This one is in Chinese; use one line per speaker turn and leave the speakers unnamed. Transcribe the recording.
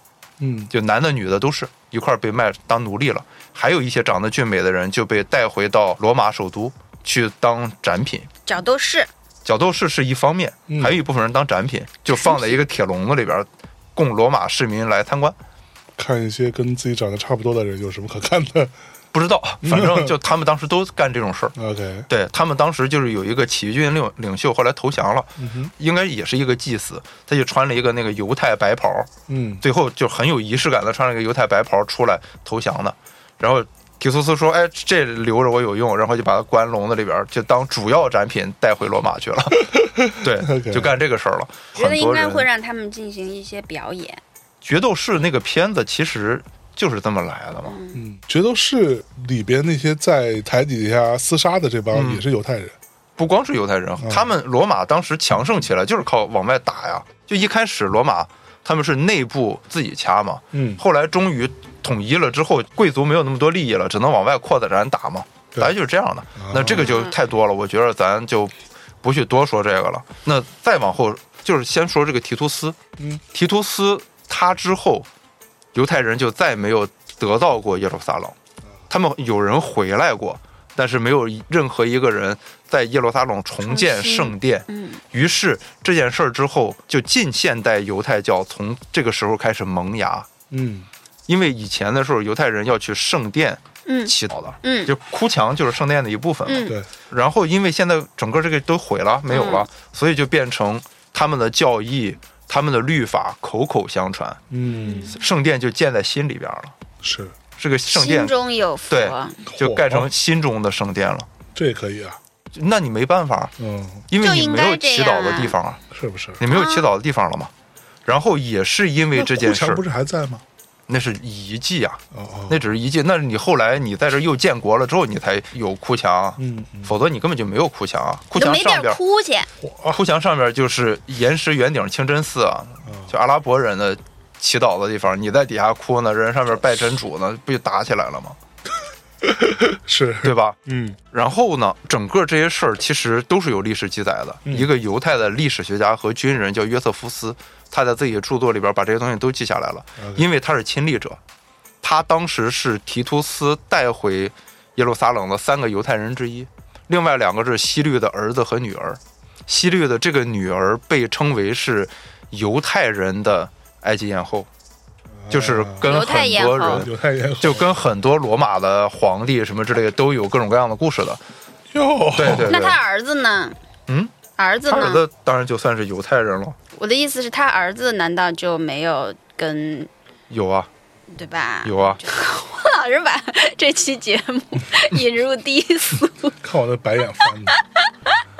嗯
就男的女的都是一块儿被卖当奴隶了。还有一些长得俊美的人就被带回到罗马首都去当展品。
角斗士，
角斗士是一方面
嗯，
还有一部分人当展品，就放在一个铁笼子里边儿，供罗马市民来参观。
看一些跟自己长得差不多的人有什么可看的
不知道，反正 就他们当时都干这种事儿。
？OK，
对他们当时就是有一个起义军领领袖，后来投降了，
嗯哼，
应该也是一个祭司，他就穿了一个那个犹太白袍，
嗯
最后就很有仪式感的穿了一个犹太白袍出来投降的。然后提苏斯说：“哎，这留着我有用。”然后就把它关笼子里边儿，就当主要展品带回罗马去 了。
OK
对，就干这个事儿了。
我觉得
很多
应该
人
会让他们进行一些表演。
决斗士那个片子其实就是这么来的嘛。
嗯，决斗士里边那些在台底下厮杀的这帮
嗯
也是犹太人。
不光是犹太人，他们罗马当时强盛起来就是靠往外打呀。就一开始罗马他们是内部自己掐嘛，
嗯
后来终于统一了之后，贵族没有那么多利益了，只能往外扩展打嘛。
对
大家就是这样的，
啊
那这个就
嗯
太多了，我觉得咱就不去多说这个了。那再往后就是先说这个提图斯，
嗯，
提图斯他之后，犹太人就再没有得到过耶路撒冷，他们有人回来过，但是没有任何一个人在耶路撒冷重建
重新
圣殿。
嗯，
于是这件事儿之后，就近现代犹太教从这个时候开始萌芽。
嗯
因为以前的时候，犹太人要去圣殿
嗯
祈祷的，
嗯
就哭墙就是圣殿的一部分嘛。
嗯
对，
然后因为现在整个这个都毁了，没有了，所以就变成他们的教义、他们的律法口口相传，
嗯
圣殿就建在心里边了。
是
这个圣
心
殿
中有佛，
对就盖成心中的圣殿了。
这也可以啊，
那你没办法，
嗯，
因为
就
你
应
没有
该这
祈祷的
样啊
地方啊，
是不是？
你没有祈祷的地方
啊
了嘛。然后也是因为这件事
那顾
儿
强不，是还在吗？
那是遗迹啊，
哦哦，
那只是遗迹。那是你后来你在这儿又建国了之后，你才有哭墙，啊
嗯嗯
否则你根本就没有哭墙啊。哭
你
墙
都没地
上边儿，
儿哭去，
哇，
哭墙上边儿就是岩石圆顶清真寺啊，就阿拉伯人的祈祷的地方。你在底下哭呢，人上面拜真主呢，不就打起来了吗？
是，
对吧？
嗯
然后呢，整个这些事儿其实都是有历史记载的。一个犹太的历史学家和军人叫约瑟夫斯，他在自己的著作里边把这些东西都记下来了，
OK
因为他是亲历者。他当时是提图斯带回耶路撒冷的三个犹太人之一，另外两个是希律的儿子和女儿。希律的这个女儿被称为是犹太人的埃及艳后，就是跟
犹
很
太艳
多
后
人。
啊犹太人
就跟很多罗马的皇帝什么之类的都有各种各样的故事的，
哟，
对对
那他儿子呢？
嗯，
儿子
他儿
呢？
子当然就算是犹太人了，
我的意思是，他儿子难道就没有跟
有啊
对吧？
有啊，
我老是把这期节目 引入低 俗，
看我的白眼翻的，